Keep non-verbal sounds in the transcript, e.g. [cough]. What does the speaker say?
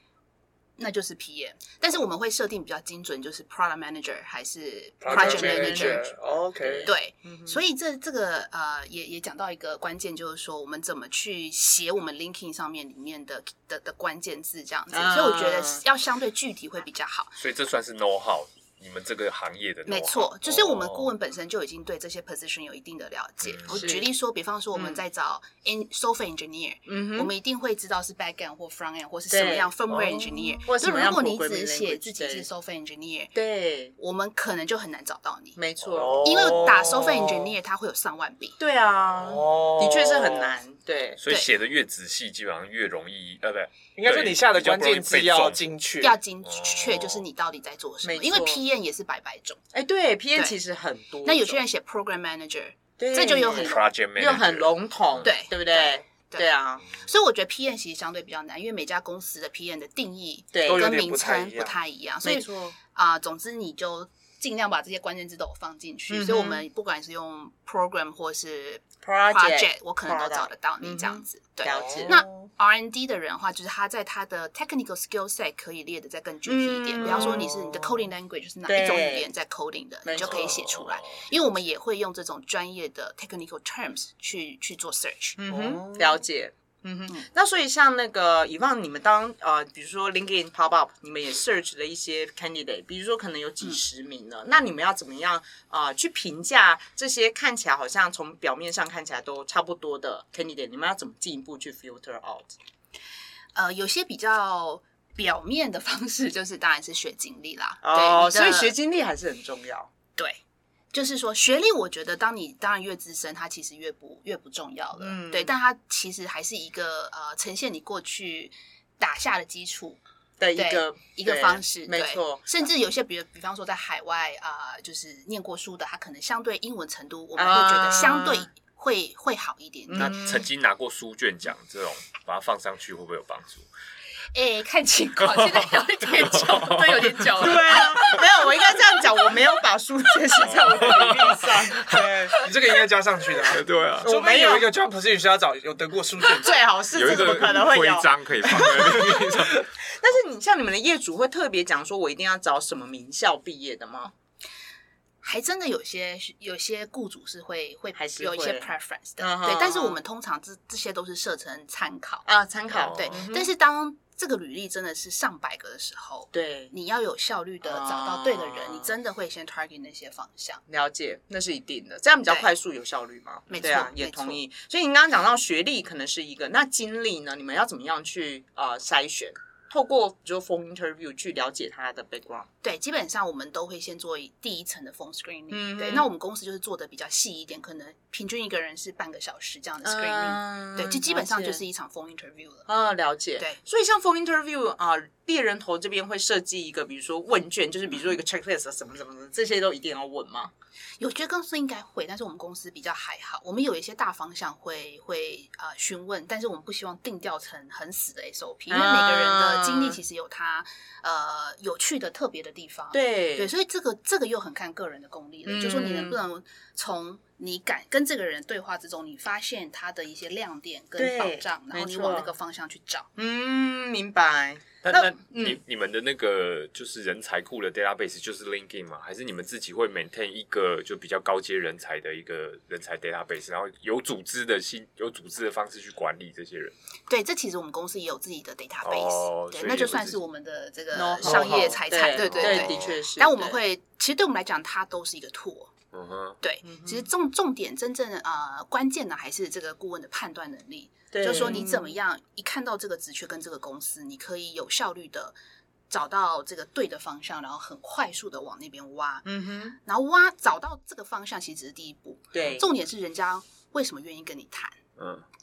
那就是 PM，但是我们会设定比较精准，就是 Product Manager 还是 Project Project Manager Manager。 Manager，OK，对，嗯所以这这个呃，也也讲到一个关键，就是说我们怎么去写我们 LinkedIn 上面里面的的的关键字这样子，啊所以我觉得要相对具体会比较好。所以这算是 know how，你们这个行业的 know how。没错，就是我们顾问哦本身就已经对这些 position 有一定的了解。嗯我是举例说，比方说我们在找 en software engineer，嗯我哼，们一定会知道是 back end 或 front end 或是什么对样 firmware 哦 engineer。或什就么如样果你 programming 只写 language，自己对是 software engineer，对，我们可能就很难找到你，没错，哦因为打 software engineer 它会有上万笔。对啊，哦的确是很。难，对，所以对写的越仔细，基本上越容易，呃，不对，应该说你下的对关键字比较不容要易被中精确，要精确，哦就是你到底在做什没么，错因为 PM 也是百百种。哎，对对，PM 其实很多种，那有些人写 program manager，对这就又很 project manager 又很笼统，对对不对？对对啊，所以我觉得 PM 其实相对比较难，因为每家公司的 PM 的定义对都有跟点名不太称一不样太一样，所没以错，啊、总之你就尽量把这些关键字都有放进去。嗯哼所以我们不管是用 program 或是 project， project，我可能都找得到嗯你哼这样子。对。了解，那 R N D 的人的话，就是他在他的 technical skill set 可以列的再更具体一点。嗯比方说你是你的 coding language 是哪一种语对言在 coding 的，没你就可以错写出来。因为我们也会用这种专业的 technical terms 去去做 search。嗯哦哼，了解。嗯哼，那所以像那个以往你们当呃，比如说 LinkedIn pop up，你们也 search 了一些 candidate，比如说可能有几嗯十名了，那你们要怎么样啊、呃去评价这些看起来好像从表面上看起来都差不多的 candidate？你们要怎么进一步去 filter out？呃，有些比较表面的方式，就是当然是学经历啦。对，哦，你的所以学经历还是很重要。对。就是说学历，我觉得当你当然越资深，它其实越不越不重要了，嗯对，但它其实还是一个呃呈现你过去打下的基础，的一对个一个对方式，没对错。 [laughs] 甚至有些比如比方说在海外啊、呃就是念过书的，他可能相对英文程度，我们会觉啊得相对会、会好一点点。那哎、嗯曾经拿过书卷奖这种，把它放上去会不会有帮助？哎看情况，现在有一点久，对，有点久对 [laughs] 了。啊，没有，我应该这样讲，我没有把书 [laughs] 写在我的履历上，对，你这个应该加上去的、啊。对啊说我不定没有有一个 job position 需要找有得过书卷的，最好是有一这怎么个可能会徽有？章可以放在但是你像你们的业主会特别讲说，我一定要找什么名校毕业的吗？还真的有些有些雇主是会会还是有一些会 preference 的，嗯哼对。但是我们通常这这些都是设成参考，啊，参考哦对。嗯哼但是当这个履历真的是上百个的时候，对，你要有效率的啊找到对的人，你真的会先 target 那些方向。了解，那是一定的，这样比较对快速有效率嘛？没对啊错，也没错同意。所以你刚刚讲到学历可能是一个，那经历呢？你们要怎么样去呃筛选？透过比如说 phone interview 去了解他的 background，对，基本上我们都会先做一第一层的 phone screening、嗯对，那我们公司就是做的比较细一点，可能平均一个人是半个小时这样的 screening、嗯呃对，就基本上了就解是一场 phone interview 了。啊，了解。对，所以像 phone interview 啊、猎人头这边会设计一个，比如说问卷，就是比如说一个 checklist 什么什么的，这些都一定要问吗？有些公司应该会，但是我们公司比较还好。我们有一些大方向会会呃询问，但是我们不希望定调成很死的 SOP，因为每个人的经历啊其实有他呃有趣的特别的地方。对对，所以这个这个又很看个人的功力了，嗯就说你能不能从你敢跟这个人对话之中，你发现他的一些亮点对跟保障，然后没你错往那个方向去找。嗯，明白。那那那你 [laughs] 嗯你们的那个就是人才库的 database 就是 LinkedIn 吗？还是你们自己会 maintain 一个就比较高阶人才的一个人才 database，然后有组织的新有组织的方式去管理这些人？对，这其实我们公司也有自己的 database，、哦对所，以那也就会算自是己我们的这个 know-how 商业财产，对对对对的。确是。但我们对会，其实对我们来讲，它都是一个 tool。嗯哼，对，其实重重点真正呃关键的还是这个顾问的判断能力，对就是说你怎么样一看到这个职缺跟这个公司，你可以有效率的找到这个对的方向，然后很快速的往那边挖，嗯哼，然后挖找到这个方向其实只是第一步，对，重点是人家为什么愿意跟你谈。嗯，